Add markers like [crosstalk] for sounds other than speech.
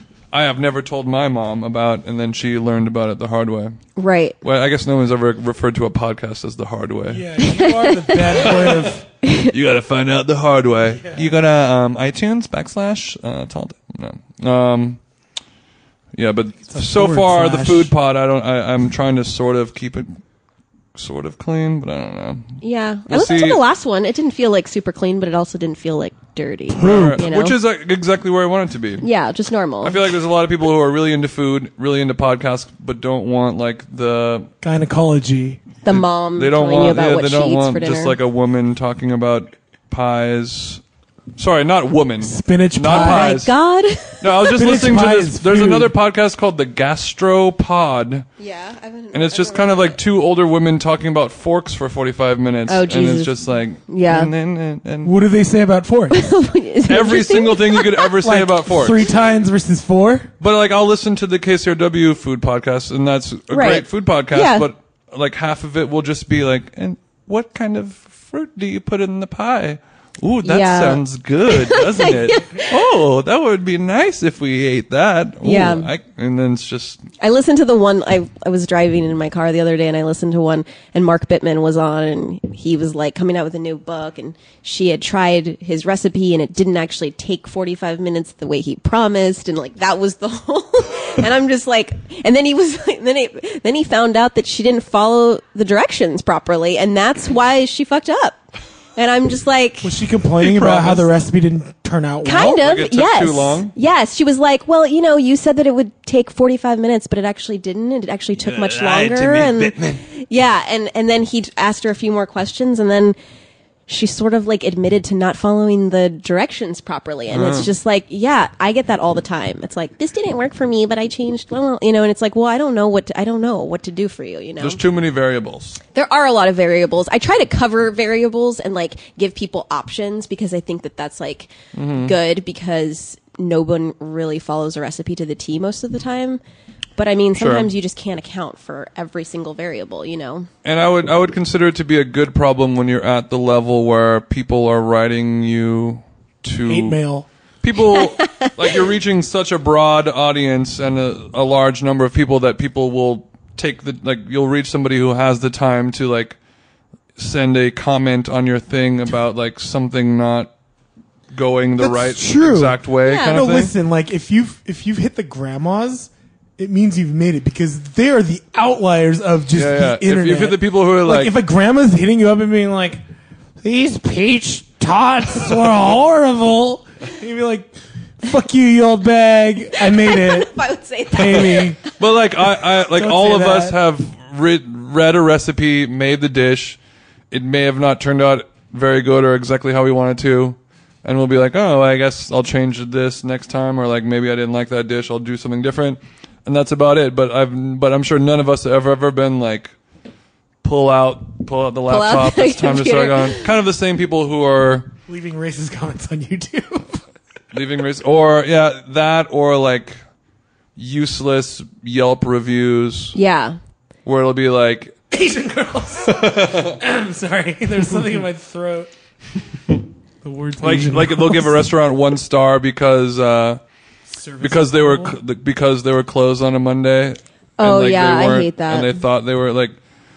I have never told my mom about, and then she learned about it the hard way. right. Well, I guess no one's ever referred to a podcast as the hard way. Yeah, you are the bad boy of. you gotta find out the hard way. You go to um, iTunes backslash uh, tall. No. Um, yeah, but a so forward far the slash. food pod. I don't. I, I'm trying to sort of keep it sort of clean, but I don't know. Yeah, I We'll listened see. to the last one. It didn't feel like super clean, but it also didn't feel like dirty. You know? Which is uh, exactly where I want it to be. yeah, just normal. I feel like there's a lot of people who are really into food, really into podcasts, but don't want like the Gynecology. the mom they don't telling want you about yeah, what they she don't eats want for dinner. just like a woman talking about pies. Sorry, not woman. Spinach Not pie. pies. Oh My God. No, I was [laughs] just Spinach listening to pie this. is There's food. another podcast called the Gastropod, yeah, I haven't- and it's I've just never kind of heard like two older women talking about forks for 45 minutes. Oh, And it's Jesus. just like Yeah. and, and, and, and What do they say about forks? it. every single thing you could [laughs] ever say Like, about forks. Three times versus four? But like, I'll listen to the KCRW food podcast, and that's a great Right. food podcast. Yeah. But like, half of it will just be like, and what kind of fruit do you put in the pie? Ooh, that Yeah. [laughs] sounds good, doesn't it? Oh, that would be nice if we ate that. Ooh, Yeah. I, and then it's just I listened to the one I I was driving in my car the other day, and I listened to one, and Mark Bittman was on, and he was like coming out with a new book, and she had tried his recipe, and it didn't actually take forty five minutes the way he promised, and like that was the [laughs] whole. and I'm just like, and then he was, [laughs] like, then he then he found out that she didn't follow the directions properly, and that's why she fucked up. And I'm just like, Was she complaining about how the recipe didn't turn out well? Kind Like of, it took yes. too long? Yes, she was like, "Well, you know, you said that it would take forty-five minutes, but it actually didn't. and It actually took much longer." and yeah, and and then he t- asked her a few more questions, and then she sort of like admitted to not following the directions properly. And Uh-huh. it's just like, yeah, I get that all the time. It's like, this didn't work for me, but I changed, well, you know, and it's like, well, I don't know what, to, I don't know what to do for you, you know? There's too many variables. there are a lot of variables. I try to cover variables and like give people options because I think that that's like good because no one really follows a recipe to the T most of the time. But I mean, sometimes you just can't account for every single variable, you know? And I would I would consider it to be a good problem when you're at the level where people are writing you to Hate mail. [laughs] People like you're reaching such a broad audience and a, a large number of people that people will take the like you'll reach somebody who has the time to like send a comment on your thing about like something not going the That's right true. exact way Yeah. kind No, of thing. listen. Like if you've if you've hit the grandmas, it means you've made it because they are the outliers of just Yeah, yeah. If the you internet. hit the people who are like- if a grandma's hitting you up and being like, "These peach tots [laughs] were horrible," and you'd be like, "Fuck you, you old bag! I [laughs] made it, [laughs] I would say that. Amy." But like I, I like Don't all say of that. us have read, read a recipe, made the dish. It may have not turned out very good or exactly how we wanted to, and we'll be like, oh, I guess I'll change this next time, or like maybe I didn't like that dish, I'll do something different, and that's about it. But I've but I'm sure none of us have ever ever been like pull out pull out the out laptop. the it's time to computer. start going. Kind of the same people who are Leaving racist comments on YouTube. leaving race or yeah that or like useless Yelp reviews Yeah. where it'll be like Asian girls. [laughs] I'm sorry. There's something in my throat. [laughs] The words like Asian like they'll give a girls. restaurant one star because uh, Service because they were level. cl- because they were closed on a Monday. and, Oh, like, they yeah, I weren't- hate that. And they thought they were like